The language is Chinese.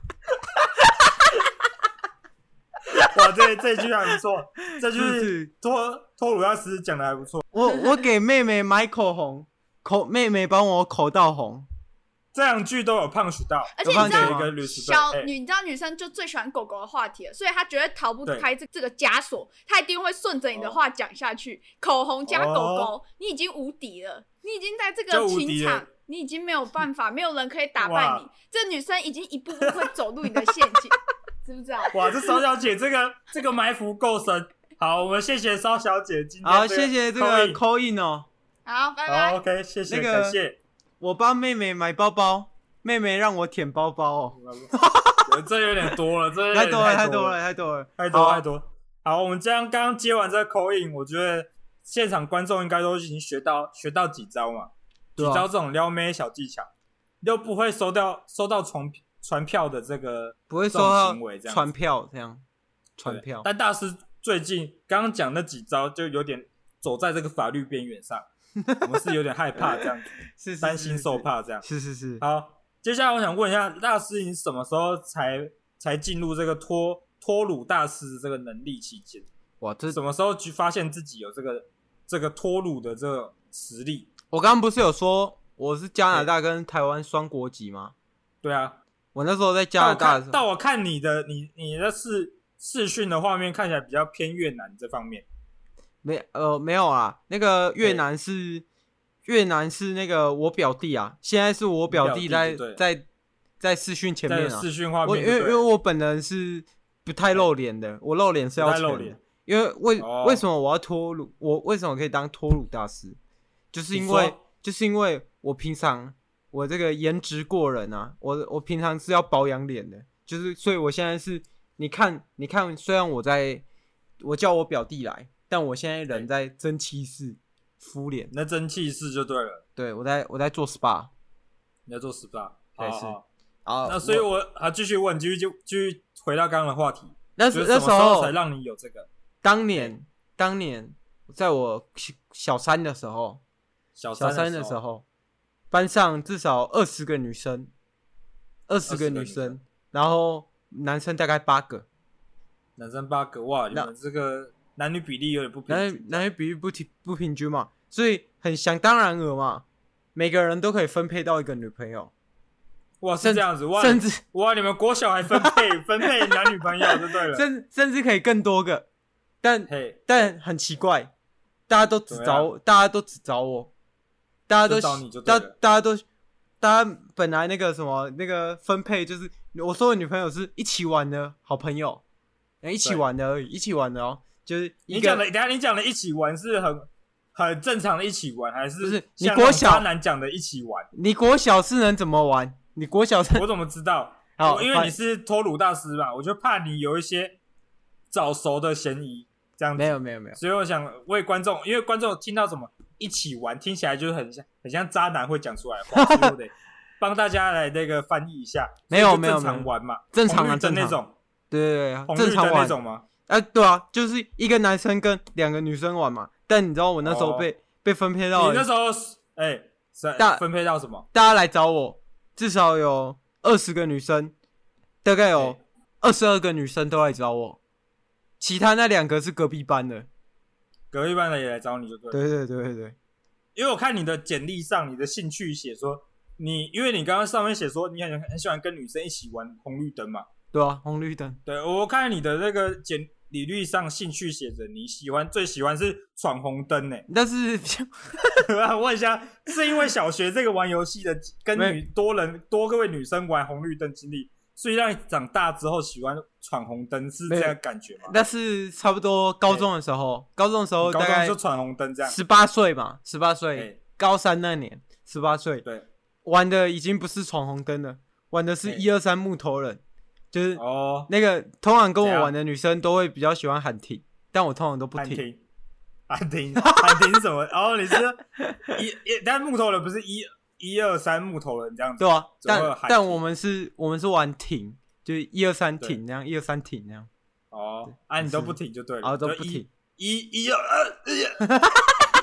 哇，这这句还不错，这句是不是是托托鲁亚斯讲的还不错，我我给妹妹买口红，口妹妹帮我口到 红。这两句都有胖取到，而我且你帮知给道一个律师小哎女，你知道女生就最喜欢狗狗的话题了，所以她绝对逃不对哦开这这个枷锁，她一定会顺着你的话讲下去。口红加狗狗，你已经无敌了，你已经在这就个无敌情了场，你已经没有办法，没有人可以打败你哇。这女生已经一步步会走入你的陷阱， 知不知道？哇，这邵小姐这个这个埋伏够深。好，我们谢谢邵小姐今天好，这个谢谢这 call 个 in call in 哦，好，拜好拜。 ，OK，谢谢，那个感 谢。我帮妹妹买包包，妹妹让我舔包包哦，这有点多了，这有太点多了，太太多了，了，太多了，太多好太多。好，我们这样刚刚接完这个口音，我觉得现场观众应该都已经学到学到几招嘛，几对啊招这种撩妹小技巧，又不会收到收到传传票的这个不会收这种到行为这样子传票这样，传对票。但大师最近刚刚讲那几招，就有点走在这个法律边缘上，我们是有点害怕这样子， 是是担心受，怕这样。是是是是，好，接下来我想问一下大师，你什么时候才才进入这个脱脱乳大师的这个能力期间？哇，这什么时候去发现自己有这个这个脱乳的这个实力？我刚刚不是有说我是加拿大跟台湾双国籍吗？对啊，我那时候在加拿但我大的时看候，但我看你的你你的视视讯的画面看起来比较偏越南这方面，没呃没有啊，那个越对南是越南是那个我表弟啊，现在是我表你弟表在弟对在在视讯前在面啊视，讯画我因面为就因对为了，我本人是不太露脸的，我露脸是要不钱太露的脸，因为为、哦为什么我要脱乳？我为什么可以当脱乳大师？就是因你为说就是因为我平常我这个颜值过人啊，我我平常是要保养脸的，就是所以我现在是，你看你看，虽然我在我叫我表弟来，但我现在人在蒸汽室敷脸，你的蒸汽室就对了，对我在我在做 SPA 你在做 SPA，对好是好啊，那所以我啊继续问，继续就继续回到刚刚的话题，那就是是那什么时时候候才让你有这个当年当年在我小小三的时候，小小三三的时候，班上至少二十个女生，二十个20个女女生生，然后男生大概八个，男生八个哇，你那们这个男女比例有点不平男均女。男女比例不平不平均嘛，所以很想当然尔嘛，每个人都可以分配到一个女朋友，哇，甚是这样子哇，甚至哇，你们国小还分配分配男女朋友就对了。甚甚至可以更多个，但嘿，但很奇怪，大家都只怎么找样我，大家都只找我，大家都啊就找你就对大了大家都大家本来那个什么那个分配就是我说的女朋友是一起玩的好朋友，呃一起对玩的而已，一起玩的哦，就是一你讲的，个等一下你讲的一起玩是很很正常的一起玩，还不是是你像国那种小渣男讲的一起玩？你国小是能怎么玩？你国小是我怎么知道？ 好，我因为反你是托鲁大师吧，我就怕你有一些早熟的嫌疑，这样子没。有没有没有，所以我想为观众，因为观众听到什么一起玩，听起来就是很像很像渣男会讲出来的话，所以 我得帮大家来那个翻译一下。没有所以就没有正没有常玩嘛，正常啊红绿灯正常那种，对对对，红正绿常灯那玩种吗？啊，对啊，就是一个男生跟两个女生玩嘛，但你知道我那时候哦被、被分配到你那时候是哎，是大分配到什么？大家来找我，至少有二十个女生，大概有二十二个女生都来找我，其他那两个是隔壁班的。隔壁班的也来找你就对了。对对对对对，因为我看你的简历上，你的兴趣写说你，因为你刚刚上面写说你很很喜欢跟女生一起玩红绿灯嘛。对啊，红绿灯，对我看你的那个简履历上兴趣写着你喜欢最喜欢是闯红灯呢、但是 我想问一下，是因为小学这个玩游戏的跟没女多人多各位女生玩红绿灯经历，所以让你长大之后喜欢闯红灯，是没有这样感觉吗？但是差不多高中的时候，高中的时候你高哦大中概就闯红灯这样，十八岁嘛，十八岁哎，高三那年十八岁，对，玩的已经不是闯红灯了，玩的是哎一二三木头人，就是哦，那个通常跟怎我样玩的女生都会比较喜欢喊停，但我通常都不喊停。 停，喊停，喊停是什么？哦，你是一一，但木头人不是一一二三木头人这样 子对 啊，怎么会但有喊但停我们是，我们是玩挺，就是一二三对挺那样，一二三挺那样，哦，啊，你都不停就对然后了，哦都就不一挺。一一二二，一